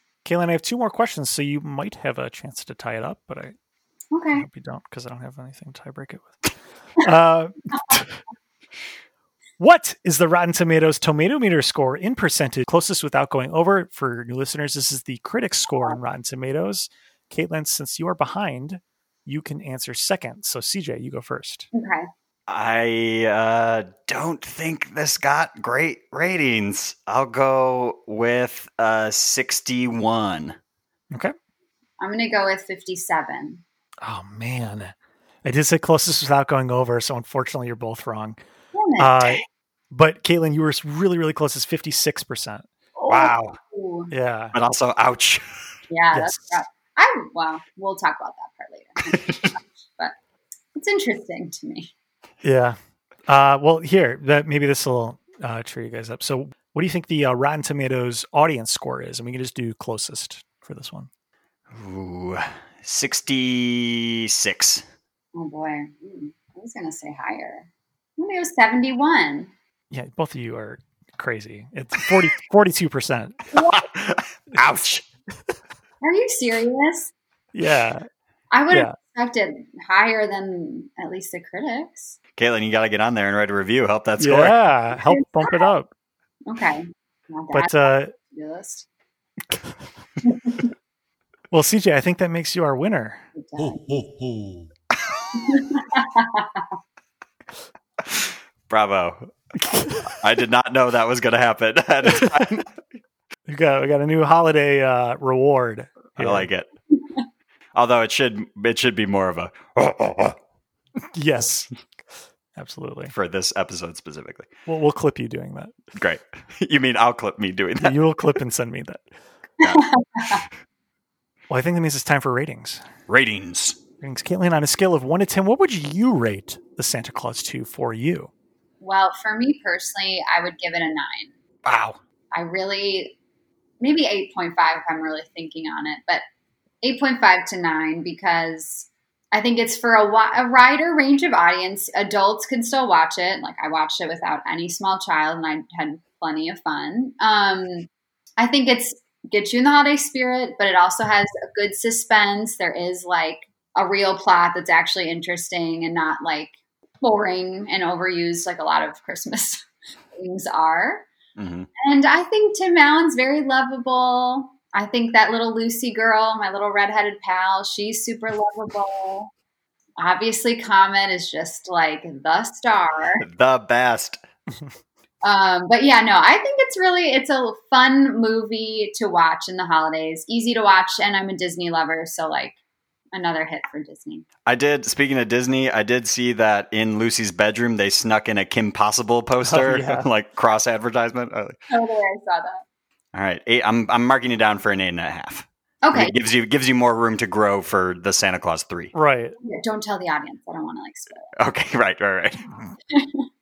Kaylin, I have two more questions, so you might have a chance to tie it up, but I I Okay. hope you don't because I don't have anything to tie break it with. Uh, what is the Rotten Tomatoes tomato meter score in percentage? Closest without going over for new listeners, this is the critics score in Rotten Tomatoes. Caitlin, since you are behind, you can answer second. So CJ, you go first. Okay. I uh, don't think this got great ratings. I'll go with uh, 61. Okay. I'm going to go with 57. Oh man, I did say closest without going over, so unfortunately you're both wrong. Damn it. Uh, but Caitlin, you were really, really close. It's fifty six percent. Wow. Ooh, Yeah. But also, ouch. yeah, Yes. that's rough. I well, we'll talk about that part later. but it's interesting to me. Yeah. Uh, well, here, that maybe this will uh, cheer you guys up. So, what do you think the uh, Rotten Tomatoes audience score is? And we can just do closest for this one. Ooh, 66. Oh boy, Mm, I was going to say higher. I'm going to go 71. Yeah, both of you are crazy. It's 40, 42%. ouch. Are you serious? Yeah. I would Yeah. have expected higher than at least the critics. Caitlin, you got to get on there and write a review. Help that score. Yeah. Help bump it up. Okay. Not that But, uh, realist. well, CJ, I think that makes you our winner. Bravo. I did not know that was going to happen. at a time. We got, we got a new holiday uh, reward. I here. like it. Although it should it should be more of a Yes. Absolutely. for this episode specifically. We'll, we'll clip you doing that. Great. You mean I'll clip me doing that? You will clip and send me that. Well, I think that means it's time for ratings. Ratings. Ratings. Caitlin, on a scale of one to ten, what would you rate the Santa Claus to for you? Well, for me personally, I would give it a nine. Wow. I really, maybe 8.5 if I'm really thinking on it, but 8.5 to 9 because I think it's for a, wi- a wider range of audience. Adults can still watch it. Like I watched it without any small child and I had plenty of fun. Um, I think it's gets you in the holiday spirit, but it also has a good suspense. There is like a real plot that's actually interesting and not like boring and overused like a lot of Christmas things are. hmm And I think Tim Allen's very lovable. I think that little Lucy girl, my little redheaded pal, she's super lovable. Obviously, Comet is just like the star. The best. Um, but yeah, no, I think it's really it's a fun movie to watch in the holidays. Easy to watch, and I'm a Disney lover, so like another hit for Disney. I did. Speaking of Disney, I did see that in Lucy's bedroom they snuck in a Kim Possible poster, yeah. like cross advertisement. All Totally, Oh, I saw that. right, eight, I'm I'm marking it down for an eight and a half. Okay, It gives you gives you more room to grow for the Santa Claus three. Right. don't tell the audience. I don't want to like spoil. it. Okay, right, right, right.